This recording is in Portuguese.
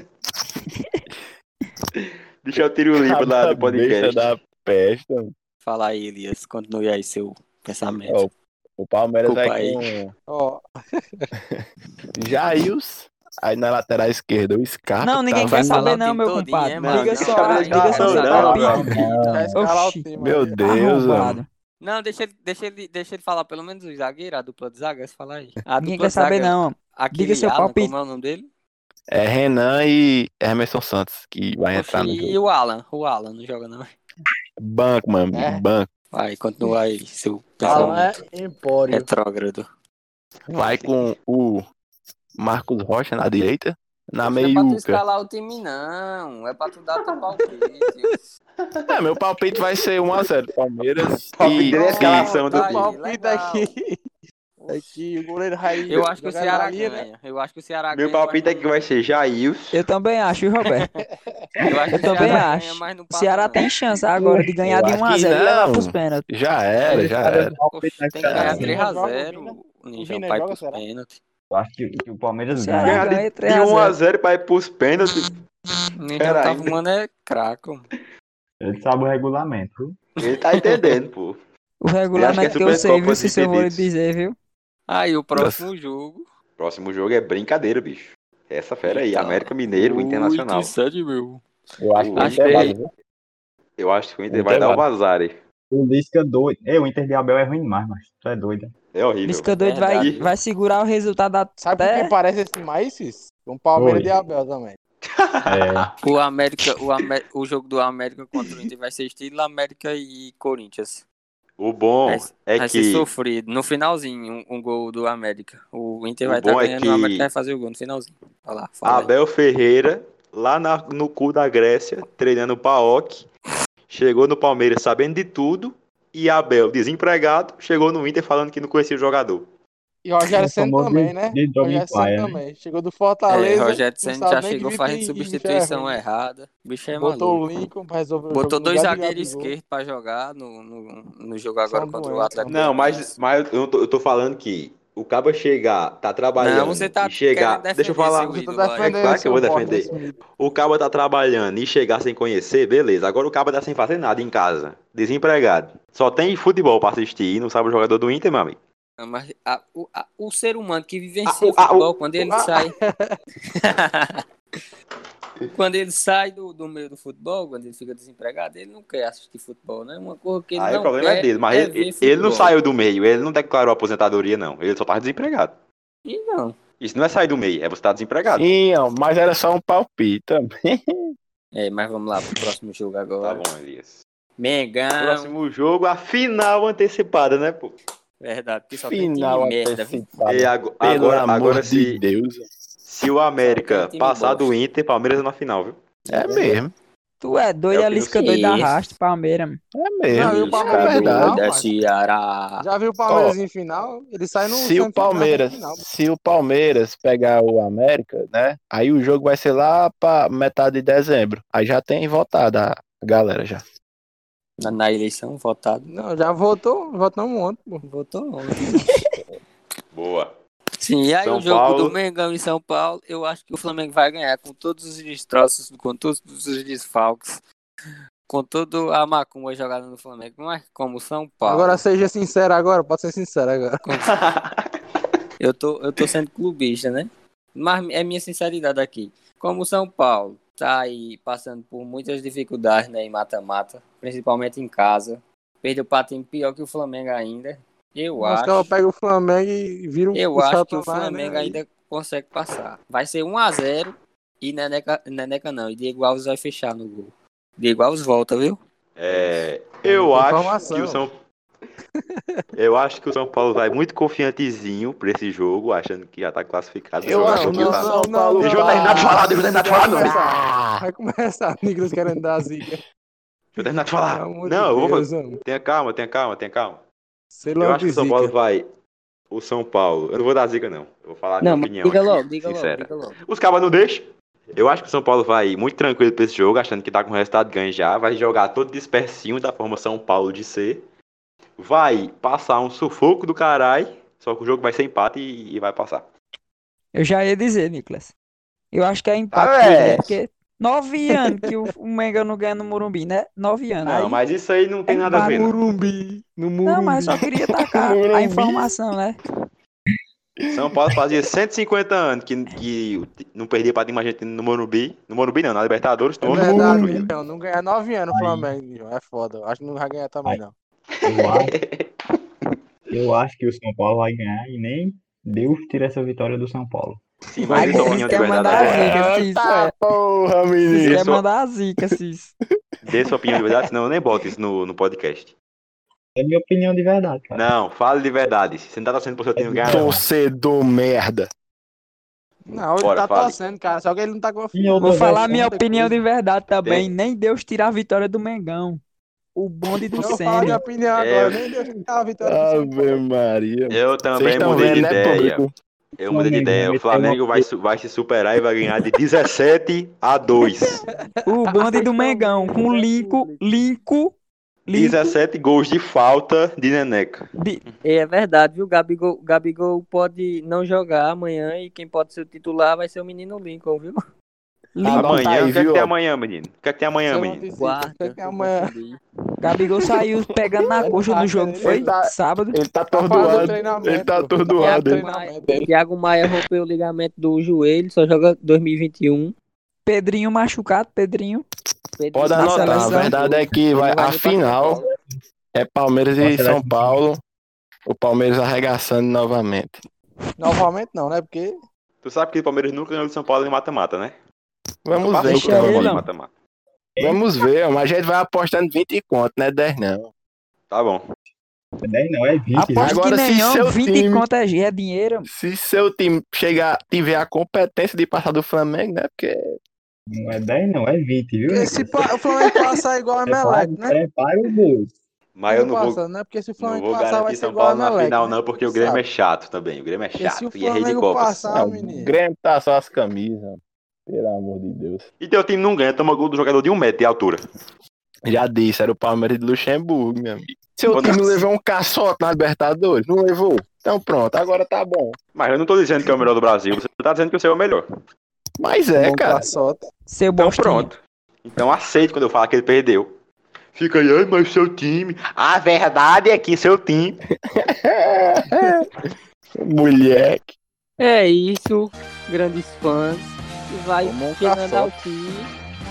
Deixa eu tirar o livro lá do besta podcast. da peste, mano. Fala aí, Elias. Continue aí seu pensamento. Ó, o Palmeiras Culpa vai aí. com Ó, Jails, aí na lateral esquerda o Scarpa. tá Não, ninguém tava quer vai falar saber o não, time meu todinho, compadre. é, mano? Diga Não, só, cara, diga só, não, tá não, pior. vai escalar o Oxi, time. Meu aí. Tá Deus, Tá mano. Tá Arrombado. Não, deixa ele, deixa ele, deixa ele falar pelo menos o zagueiro, a dupla de zaga, se fala aí. A Ninguém dupla quer de saber zaga, não. Aquele Diga seu Alan, palpite. como é o nome dele? É Renan e Emerson Santos que vai entrar no Oxi, jogo. e o Alan? O Alan não joga não. Banco, mano, É. banco. Vai, continua aí, seu Alan pensamento é empório. retrógrado. Vai com o Marcos Rocha na direita, na Não é pra tu meiuca. escalar o time, não. É pra tu dar teu palpite. É, meu palpite vai ser 1x0 Palmeiras. Palpite e- dele é e- escalação do Tá aí, time. Palpite legal. aqui. É que o goleiro Raí. Eu acho que o joga na Ceará linha, né? ganha. Eu acho que o Ceará ganha. Meu palpite mas é que vai ser Jails. Eu também acho, viu, Roberto. não- Eu, acho que eu também Ceará acho. Ganha, mas não O passa, Ceará não. tem chance agora de ganhar de Eu acho 1 a 0 que e levar não. pros pênaltis. Já era, já era. Oxe, é tem que Ceará. ganhar 3 a Joga o 0 Vina. o Ninja Vina vai joga, pros será? pênaltis. Eu acho que, que o O Palmeiras ganha. Ceará Ganhar de- ganha De 3 a 0. 1x0 pra ir pros pênaltis. O Ninja Pera tá aí. fumando é craco. Ele sabe o regulamento. viu? Ele tá entendendo, pô. O é regulamento que eu sei, Supercopa viu, dos se eu vou lhe Pedidos. dizer, viu? Aí o próximo jogo. Próximo jogo é brincadeira, bicho. Essa fera aí, Eita. América Mineiro, Internacional. 7 mil. Eu acho que Acho é vai ter que- base, viu? Eu acho que o Inter Inter vai dar vai. o bazar aí. O Lisca é doido. Ei, o Inter de Abel é ruim demais, mas tu é doido. hein? É horrível. Lisca doido vai, Verdade. vai segurar o resultado Sabe por até... quem parece esse Maices? Um Palmeiras Oi. de Abel também. É, O América, o, Amé- o jogo do América contra o Inter vai ser estilo América e Corinthians. O bom Vai- é vai ser que sofrido. No finalzinho, um, um gol do América. O Inter O vai estar bom é ganhando, que- Ah, o América vai fazer o gol no finalzinho. Olha lá, fala aí. Abel Ferreira, lá na- no cu da Grécia, treinando o Paok, chegou no Palmeiras sabendo de tudo. E Abel, desempregado, chegou no Inter falando que não conhecia o jogador. E o Rogério O Senna famoso também, né? de O Rogério Jovem Paia, né? Senna também. Chegou do É, Fortaleza. Rogério não Senna sabe já nem chegou dividir fazendo em bicho substituição errado. errada. O bicho é Botou maluco. o Lincoln pra resolver o Botou jogo. dois no lugar do zagueiros Gabigol. esquerdos pra jogar no, no, no jogo agora São contra o doentes, Atlético. Não, mas, Goianiense. mas eu, tô, eu tô falando que o Cabo chegar, tá trabalhando Não, você tá e chegar. querendo defender Deixa eu falar. seu Você tá ídolo aí. defendendo É claro que eu vou seu pobre defender. desse mito. O Cabo tá trabalhando e chegar sem conhecer, beleza. Agora o Cabo tá sem fazer nada em casa. Desempregado. Só tem futebol pra assistir e não sabe o jogador do Inter, meu amigo. Não, Ah, mas a- o, a- o ser humano que vivencia Ah, o- o futebol, ah, o- quando ele ah. sai. quando ele sai do, do meio do futebol, quando ele fica desempregado, ele não quer assistir futebol, né? Uma coisa que ele Aí não o problema quer é dele, mas ver ele, ele não futebol. saiu do meio, ele não declarou aposentadoria, não. Ele só tá desempregado. E não. Isso não é sair do meio, é você estar desempregado. Sim, ó, mas era só um palpite também. É, mas vamos lá pro próximo jogo Tá agora. bom, Elias. Mengão. Próximo jogo, a final antecipada, né, pô? Verdade, que só Final tem time merda. viu? antecipado. E ago- Pelo É, agora, amor agora de se, Deus. se o América Só tem time passar do bosta. Inter, Palmeiras é na final, viu? É mesmo, Tu é doido, É o a que Lisca eu doido sei. arrasta, Palmeiras. mano. é mesmo. Não, e o isso Palmeiras é não verdade. dá, da mas- Ceará. Já viu o Palmeiras em final? Ele sai no se o semifinal, Palmeiras, final. se o Palmeiras pegar o América, né? Aí o jogo vai ser lá pra metade de dezembro. Aí já tem votado a galera já. Na, na eleição, votado. Não, já votou. Votamos ontem, pô. Votou não. né? Boa. Sim, e aí São o jogo Paulo. do Mengão em São Paulo, eu acho que o Flamengo vai ganhar com todos os destroços, com todos os desfalques, com toda a macumba jogada no Flamengo, não é como o São Paulo. Agora seja sincero agora, pode ser sincero agora. Eu tô, eu tô sendo clubista, né? Mas é minha sinceridade aqui. Como o São Paulo tá aí passando por muitas dificuldades né, em mata-mata, principalmente em casa, Perdeu pra time pior que o Flamengo ainda. Eu Os acho. caras pegam o Flamengo e viram Eu o acho que o Satanás, né? Flamengo ainda consegue passar. Vai ser 1x0 e Neneca, Neneca não. E Diego Alves vai fechar no gol. Diego Alves volta, viu? É, eu acho Informação. que o São Eu acho que o São Paulo vai muito confiantezinho pra esse jogo, achando que já tá classificado. Eu acho que o tá- São Paulo. Deixa eu terminar de falar, deixa eu terminar de falar, não. Deixa Ah, é Vai começar, Nicolas querendo dar zica. eu terminar de Pelo falar. amor de Não, eu vou Deus, fazer. mano. Tenha calma, tenha calma, tenha calma. Sei Eu lá acho de que o São zica. Paulo vai. O São Paulo. Eu não vou dar zica, não. Eu vou falar a minha Não, mas opinião. é diga aqui, logo, diga logo, sincera. diga logo. Os cabas não deixam. Eu acho que o São Paulo vai muito tranquilo pra esse jogo, achando que tá com o resultado ganho já. Vai jogar todo dispersinho da forma São Paulo de ser. Vai passar um sufoco do caralho. Só que o jogo vai ser empate e, e vai passar. Eu já ia dizer, Nicolas. Eu acho que é empate, Ah, é. né? Porque nove anos que o o Mengão não ganha no Morumbi, né? Nove anos. Não, Aí- mas isso aí não tem é nada a ver. não. Murumbi. No Murumbi. Não, mas eu só queria tacar a informação, né? São Paulo fazia 150 anos que, que não perdia pra time argentino no Morumbi. No Morumbi não, na Libertadores. É No ano verdade, Morumbi. Nilson, não ganhar nove anos no Flamengo, Nilson, é foda. Acho que não vai ganhar também, Aí. não. Eu acho, eu acho que o São Paulo vai ganhar e nem Deus tira essa vitória do São Paulo. Sim, mas Aí isso é vocês opinião de querem verdade Ah, mandar agora. a zica, Cis, é. porra, menino. Vocês Isso. querem mandar a zica, Cis. Dê sua opinião de verdade, senão eu nem boto isso no, no podcast. É minha opinião de verdade, cara. Não, fale de verdade. Se você não tá torcendo pro seu time é ganhar, Então, não. Torcedor um merda. Não, ele Bora, tá fale. torcendo, cara. Só que ele não tá Sim, eu confiando. Vou Não, falar mas minha muita opinião de verdade também. É. Tem- Nem Deus tira a vitória do Mengão. O bonde do Não vou falar minha Senna. opinião É. Ah, agora. Nem Deus que tá a vitória. do São Paulo. Ave Maria. eu Vocês também estão mudei de vendo, né, um ideia. público? Eu mudei de ideia. O Flamengo vai, su- vai se superar e vai ganhar de 17 a 2. O bonde do Mengão. Com Linco, Linco, é Linco. assim. 17 gols de falta de Neneca. de- Tá É verdade, viu? Gabigol, Gabigol pode não jogar amanhã e quem pode ser o titular vai ser o menino Lincoln, viu? Tá bom, tá amanhã, aí, o que é que viu, tem ó. amanhã, menino? O que é que tem amanhã, Seu menino? antecipo, Quarta. que amanhã. Gabigol saiu pegando na coxa no jogo, foi? Ele tá- Sábado. Ele tá Tá fazendo atordoado. treinamento. Ele tá Tá atordoado. fazendo Ele treinamento dele. Thiago Maia rompeu o ligamento do joelho, só joga 2021. Pedrinho machucado, Pedrinho. Pedro Pode Na anotar, a seleção. verdade é que vai, Não vai a nem pra final é Palmeiras Na e seleção. São Paulo. O Palmeiras arregaçando novamente. Novamente não, né? Porque Tu sabe que o Palmeiras nunca ganhou de São Paulo em mata-mata, né? Vamos Passou ver, pro é deixa São ele, Paulo em não. mata-mata. vamos ver, mas a gente vai apostando 20 conto, né? 10 não. Tá bom. É 10 não, é 20. já. Aposto Agora, que se nenhum, seu 20 time- conto é, é dinheiro. Se seu time chegar, tiver a competência de passar do Flamengo, né? Porque Não é 10 não, é 20, viu? porque se pa- o Flamengo passar igual a Prepara, Meleque, né? prepara o gol. Mas Ah, eu não vou, passa, né? Porque se o não Flamengo vou passar, vai garantir ser São igual a Paulo na Meleque. final, né? não, porque o Grêmio é Sabe? chato também. O Grêmio é se o chato e é rei de Flamengo copas. passar, ah, o menino. Grêmio tá só as camisas. Pelo amor de Deus. E teu time não ganha, toma gol do jogador de um metro de altura. Já disse, era o Palmeiras de Luxemburgo, meu amigo. Seu Quando- time levou um caçote na Libertadores? Não levou? Então pronto, agora tá bom. Mas eu não tô dizendo que é o melhor do Brasil, você tá dizendo que o seu é o melhor. Mas é, Bom cara. caçota. Seu Então bostinho. pronto. Então aceite quando eu falar que ele perdeu. Fica aí, ai, mas seu time. A verdade é que seu time. Mulher. É isso, grandes fãs. E vai Tomou um chegando café. ao fim